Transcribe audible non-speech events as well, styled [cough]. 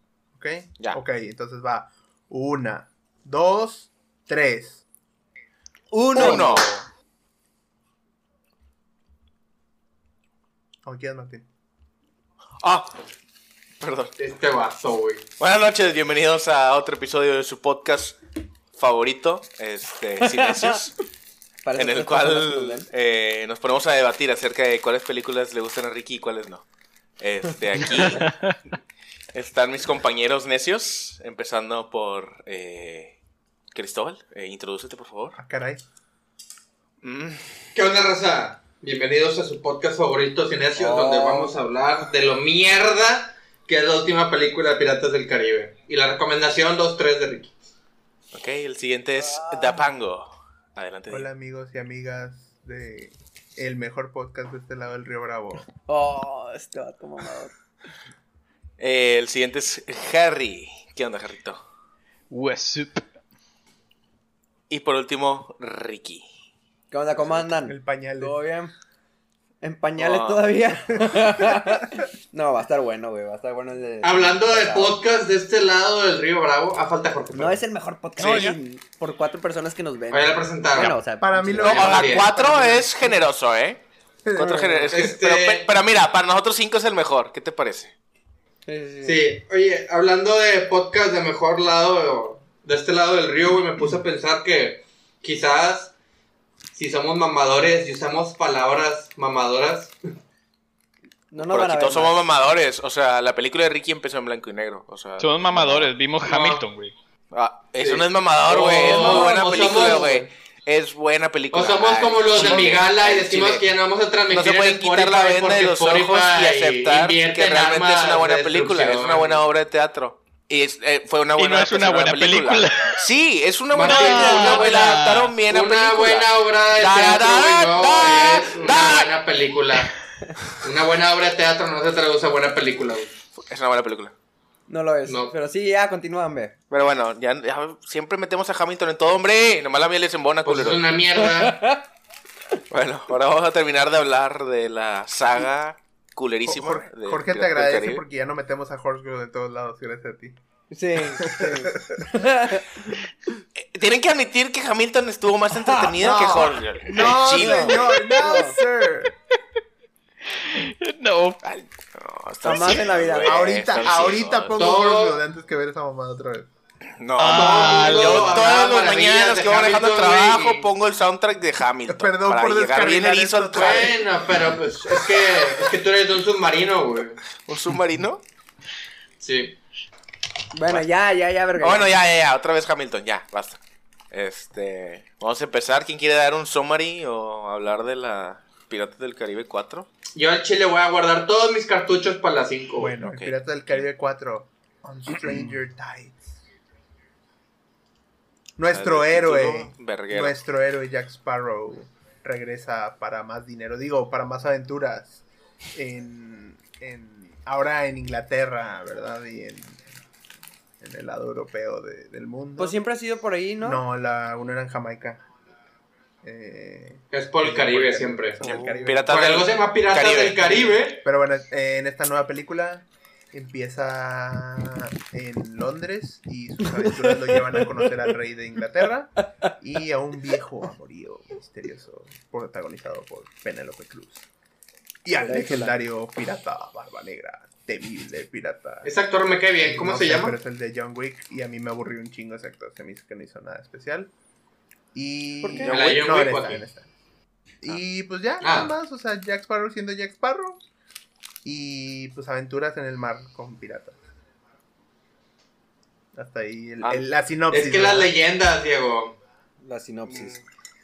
¿Ok? Ya. Ok, entonces va. Una, dos, tres. Uno. ¿Cómo quieres, Martín? Ah, perdón. Este vaso, güey. Buenas noches, bienvenidos a otro episodio de su podcast favorito, [laughs] este, Silencios, Parece en que el estas personas que nos cual ven. eh, nos ponemos a debatir acerca de cuáles películas le gustan a Ricky y cuáles no. Este, [laughs] aquí están mis compañeros necios, empezando por eh, Cristóbal. Eh, introdúcete, por favor. Ah, caray. Mm, ¿Qué onda, raza? Bienvecidos a su podcast favorito, Cinecio, Oh. donde vamos a hablar de lo mierda que es la última película de Piratas del Caribe. Y la recomendación 2-3 de Ricky. ok, el siguiente es Dapango. Adelante. Hola, amigos y amigas de el mejor podcast de este lado del Río Bravo. Oh, este vato mamador. Eh, el siguiente es Harry. ¿Qué onda, Jarrito? Wesup. Y por último, Ricky. ¿Qué onda? ¿Cómo El andan? pañal. [laughs] ¿Todo bien? ¿En pañales Oh. [laughs] todavía? no, va a estar bueno, güey. Va a estar bueno el de... Hablando de Ah. podcast de este lado del Río Bravo, a falta Jorge. No es el mejor podcast No, ya. sin- por cuatro personas que nos ven. Ahí la presentaron. Bueno, o sea, Para mí sí, lo- No, güey. o sea, Bien. cuatro es generoso, ¿eh? Cuatro gener- es que- Este- pero, pe- pero mira, para nosotros cinco es el mejor. ¿Qué te parece? Sí, sí, sí. Sí, oye, hablando de podcast de mejor lado, de este lado del río, güey, me puse a pensar que quizás si somos mamadores y usamos palabras mamadoras, No nos Pero van a aquí ver todos más. somos mamadores. O sea, la película de Ricky empezó en blanco y negro. O sea, Somos mamadores, vimos No. Hamilton, güey. ah, eso Sí. no es mamador, güey. es No, muy buena o película, somos- güey. Es buena película. o somos Ay, como los de chile, Migala y ay, decimos chile. que ya no vamos a transmitir No se pueden en quitar la Spotify venda de porque los ojos y Spotify aceptar que invierte en realmente es armas una buena de película, es una buena obra de teatro. Y es- eh, fue una Y buena no es una buena película. Sí, es una buena No, película. una no, buena- no. adaptaron bien a destrucción. película. Una buena obra de Da, teatro, da, güey, da, no, es una da. buena película. Una buena obra de teatro no se traduce a buena película, güey. Es una buena película. No lo es. No. Pero sí, ya, continúan, ve. Pero bueno, ya, ya siempre metemos a Hamilton en todo, hombre. Nomás la miel les embona, Pues es Ah, culero. [laughs] una mierda. Bueno, ahora vamos a terminar de hablar de la saga culerísima. Jorge, de Jorge te Piratas del agradece Caribe. porque ya no metemos a Jorge de todos lados, gracias a ti. Sí, sí. Eh, Tienen que admitir que Hamilton [laughs] estuvo más entretenido No. que Jorge. El chile. señor, no, sir. No. Ay, no, están Jamás en la vida. ciegos, güey, Ahorita, están ahorita ciegos. pongo Todo- Gordo de antes que ver esa mamada otra vez. No, Ah, yo todo, todas hablaba las maravillas mañanas de que voy manejando el Hamilton, trabajo güey. pongo el soundtrack de Hamilton. Perdón para por llegar bien descarrilar erizo al esto, traje. bueno, pero pues es que, es que tú eres de un submarino, güey. ¿Un submarino? Sí. Bueno, ya, ya, ya, verga. Ah, Bueno, ya, ya, ya, otra vez Hamilton, ya, basta. Este, vamos a empezar. ¿Quién quiere dar un summary o hablar de la Piratas del Caribe 4? Yo al chile voy a guardar todos mis cartuchos para las 5. Bueno, ok. el Pirata del Caribe 4, On Stranger Tides. Nuestro El título, héroe, Verguero. nuestro héroe Jack Sparrow regresa para más dinero, digo, para más aventuras. En, en- ahora en Inglaterra, ¿verdad? Y en, en el lado europeo de- del mundo. Pues siempre ha sido por ahí, ¿no? ¿no? la, uno era en Jamaica. Eh, Es por el Caribe siempre. del Caribe. Piratas Por del- algo se llama Piratas Caribe. del Caribe. Pero bueno, eh, en esta nueva película empieza en Londres y sus aventuras lo llevan a conocer al rey de Inglaterra y a un viejo amorío misterioso protagonizado por Penélope Cruz y al Dracula. legendario pirata Barba Negra, temible pirata. Ese actor me cae bien. Eh, ¿Cómo No se sé, llama? Pero es el de John Wick y a mí me aburrió un chingo ese actor, se me hizo que no hizo nada especial. Y ¿Por qué? ¿La de John no, Wick en o esta, aquí? en esta. Y pues ya, nada Ah. más, o sea, Jack Sparrow siendo Jack Sparrow y pues aventuras en el mar con piratas. Hasta ahí el- Ah. el- la sinopsis. Es que las ¿verdad? leyendas, Diego. La sinopsis. Mm,